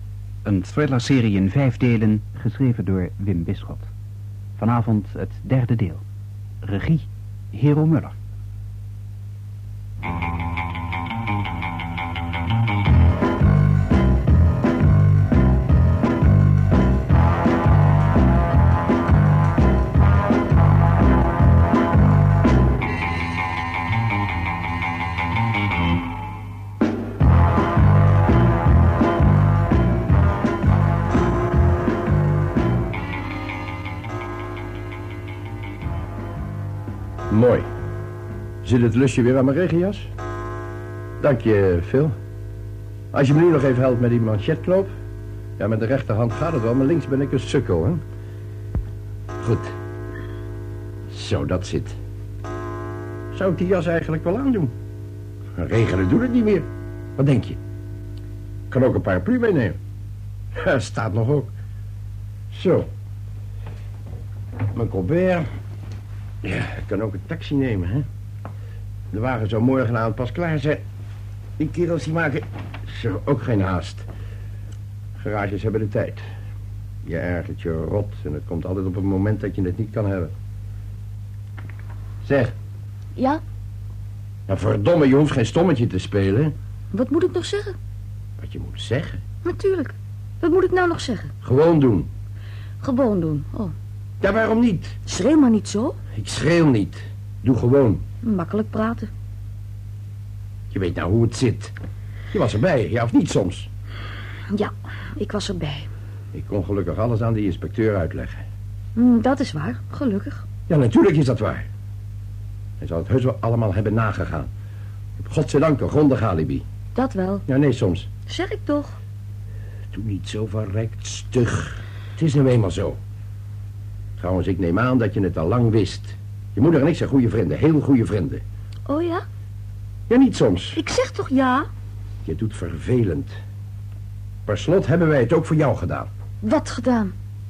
Een thrillerserie in vijf delen, geschreven door Wim Bisschop. Vanavond het derde deel. Regie, Hero Muller. Mooi. Zit het lusje weer aan mijn regenjas? Dank je, Phil. Als je me nu nog even helpt met die manchetknoop. Ja, met de rechterhand gaat het wel, maar links ben ik een sukkel, hè? Goed. Zo, dat zit. Zou ik die jas eigenlijk wel aandoen? Regenen doet het niet meer. Wat denk je? Kan ook een paraplu meenemen. Staat nog ook. Zo. Mijn colbert. Ja, ik kan ook een taxi nemen, hè. De wagen zou morgenavond pas klaar zijn. Die kerels die maken... Zo, ook geen haast. Garages hebben de tijd. Je ergert je rot en het komt altijd op het moment dat je het niet kan hebben. Zeg, Ja, nou verdomme, je hoeft geen stommetje te spelen. wat moet ik nog zeggen? Wat je moet zeggen. Natuurlijk. Wat moet ik nou nog zeggen? Gewoon doen. Gewoon doen. Oh, Ja, waarom niet? schreeuw maar niet zo. Ik schreeuw niet. Doe gewoon. Makkelijk praten. Je weet nou hoe het zit. Je was erbij, ja of niet soms? Ja, ik was erbij. Ik kon gelukkig alles aan die inspecteur uitleggen. Hm, Dat is waar, gelukkig. Ja, natuurlijk is dat waar. Hij zou het heus wel allemaal hebben nagegaan. Ik heb godzijdank een grondig alibi. Dat wel, Ja, nee, soms. zeg ik toch. Doe niet zo verrekt stug. Het is nou eenmaal zo. Trouwens, ik neem aan dat je het al lang wist. Je moeder en ik zijn goede vrienden, heel goede vrienden. Oh ja? Ja, niet soms. Ik zeg toch ja? Je doet vervelend. Per slot hebben wij het ook voor jou gedaan. Wat gedaan?